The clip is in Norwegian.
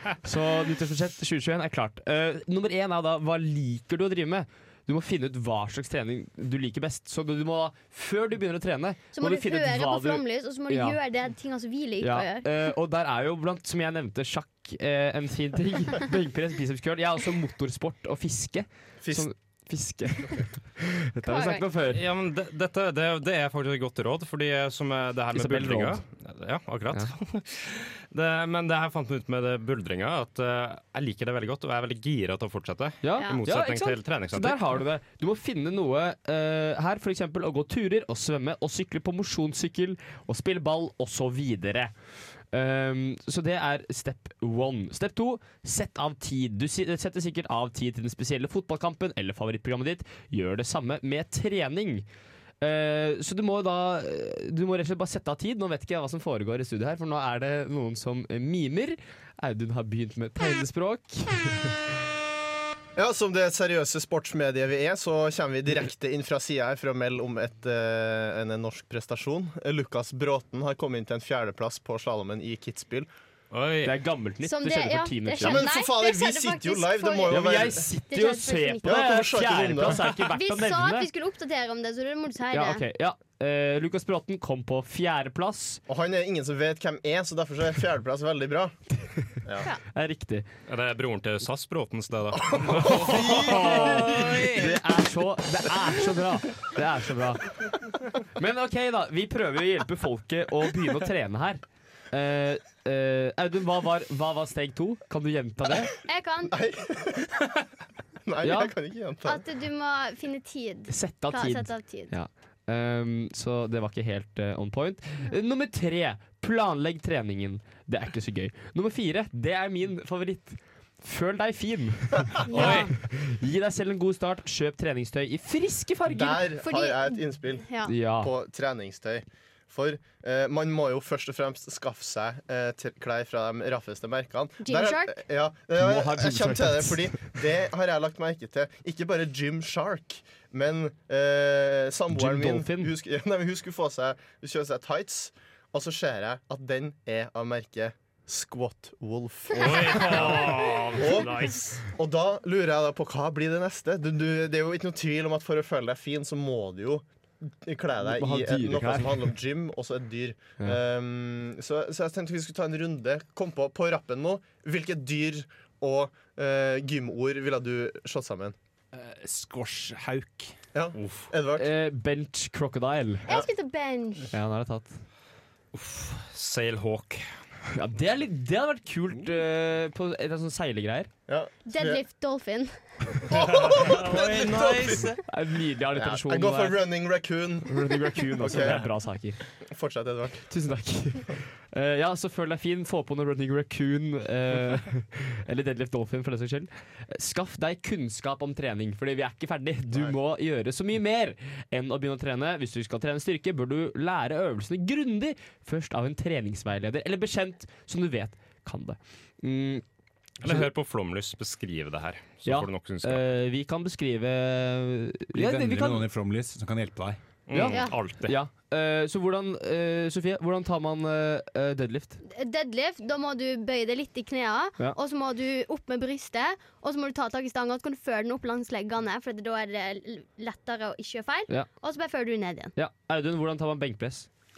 så nyttårsbudsjett 2021 er klart. Eh, nummer én er da hva liker du å drive med? Du må finne ut hva slags trening du liker best. Så du må da, før du begynner å trene, Så må du finne høre ut på hva du flomlys, og så må du Ja. gjøre de tinga som vi liker å ja, gjøre. eh, og der er jo blant, som jeg nevnte, sjakk eh, en fin ting. Benkpress, biceps curl. Jeg har også motorsport og fiske. Fis- Som- Fiske. Dette har vi snakket om før. Ja, men det, dette, det, det er faktisk et godt råd, fordi som er det her med Isabel buldringa Ja, akkurat. det, men det her fant vi ut med det buldringa, at eh, jeg liker det veldig godt, og jeg er veldig gira til å fortsette. Ja. I motsetning ikke sant? til Så der treningssenter. har du det. Du må finne noe eh, her, f.eks. å gå turer og svømme og sykle på mosjonssykkel og spille ball osv. Um, så det er step one. Step to sett av tid. Du si- setter sikkert av tid til den spesielle fotballkampen eller favorittprogrammet ditt. Gjør det samme med trening. Eh, så du må da eh, Du må rett og slett bare sette av tid. Nå vet ikke jeg hva som foregår i studio her, for nå er det noen som eh, mimer. Audun har begynt med tegnespråk. Ja, Som det seriøse sportsmediet vi er, så kommer vi direkte inn fra sida her for å melde om et, eh, en, en norsk prestasjon. Lukas Bråten har kommet inn til en fjerdeplass på slalåmen i Kitzbühel. Oi. Det er gammelt nytt. Som Det det- skjedde ja, for ti det minutter siden. Ja, skjedde. men Nei, for fader, det vi skjedde sitter jo faktisk live! Det må jo forrige- Ja, men være jeg sitter jo og ser på Ja, det. hvorfor snakker vi om det? Fjerdeplass er ikke Vi verdt å sa at vi nevne. skulle oppdatere om det, så du må du si Ja, det. ok, ja. Eh, Lukas Bråten kom på fjerdeplass. Og han er ingen som vet hvem er, så derfor så er fjerdeplass veldig bra. Det er riktig. Er det broren til SAS Bråtens, det, da? Det er så, det er så bra. Det er så bra. Men OK, da. Vi prøver å hjelpe folket å begynne å trene her. Eh, eh, Audun, hva var, hva var steg to? Kan du gjenta det? Jeg kan Nei, Ja. jeg kan ikke gjenta det. at du må finne tid. Sette av Ta, tid. sette av tid. Ja. Ehm, så det var ikke helt eh, on point. Eh, Nummer tre planlegg treningen. Det er ikke så gøy. Nummer fire det er min favoritt. Føl deg fin. Ja. Gi deg selv en god start. Kjøp treningstøy i friske farger. Der Fordi- har jeg et innspill. Ja. Ja. på treningstøy. For eh, man må jo først og fremst skaffe seg eh, t- klær fra de raffeste merkene. Gymshark? Der er- Ja, ja, må ha jeg kommer til det, Gymshark. fordi det har jeg lagt merke til. Ikke bare Jim Shark, men eh, samboeren Jim min Dolphin? hun, sk- ja, nei, men hun skulle få seg, hun kjøpe seg tights, og så ser jeg at den er av merket Squat Wolf. Og, og da lurer jeg da på hva blir det neste? Du, du, det er jo ikke noe tvil om at for å føle deg fin, så må du jo kle deg Du må ha i et, noe dyreklær. som handler om gym, og så et dyr. Ja. Um, så, så jeg tenkte vi skulle ta en runde. Kom på på rappen nå. Hvilke dyr og eh, gymord ville du slått sammen? Squashhauk. Ja. Edvard? Eh, bench crocodile. Jeg skulle til bench. Ja, den er det tatt. Sailhawk. Ja, det, er litt, det hadde vært kult eh, på et av sånne seilegreier. Deadlift dolphin. Oi, nice! Det er Nydelig Ja, alliterasjon. jeg går for der. running raccoon. Running Raccoon også. Ok. Det er bra saker. Fortsett, Edvard. Tusen takk. Eh, ja, så føl deg fin. Få på noe Running Raccoon. eh, eller Deadlift Dolphin, for den saks skyld. Skaff deg kunnskap om trening, Fordi vi er ikke ferdig. Du må gjøre så mye mer enn å begynne å trene. Hvis du skal trene styrke, bør du lære øvelsene grundig, først av en treningsveileder eller bekjent som du vet kan det. Mm, Eller hør på Flomlys beskrive det her. Så ja, får du nok kunnskap. eh, vi kan beskrive Bli Ja, venner vi med kan- noen i Flomlys som kan hjelpe deg. Mm, Ja. Alltid. Ja. Eh, så hvordan, eh, Sofie, hvordan tar man eh, eh, deadlift? Deadlift, da må du bøye deg litt i knærne, Ja. og så må du opp med brystet, og så må du ta tak i stanga, og så kan du føre den opp langs leggene, for da er det l- lettere å ikke gjøre feil, Ja. og så bare fører du ned igjen. Ja. Audun, hvordan tar man benkpress?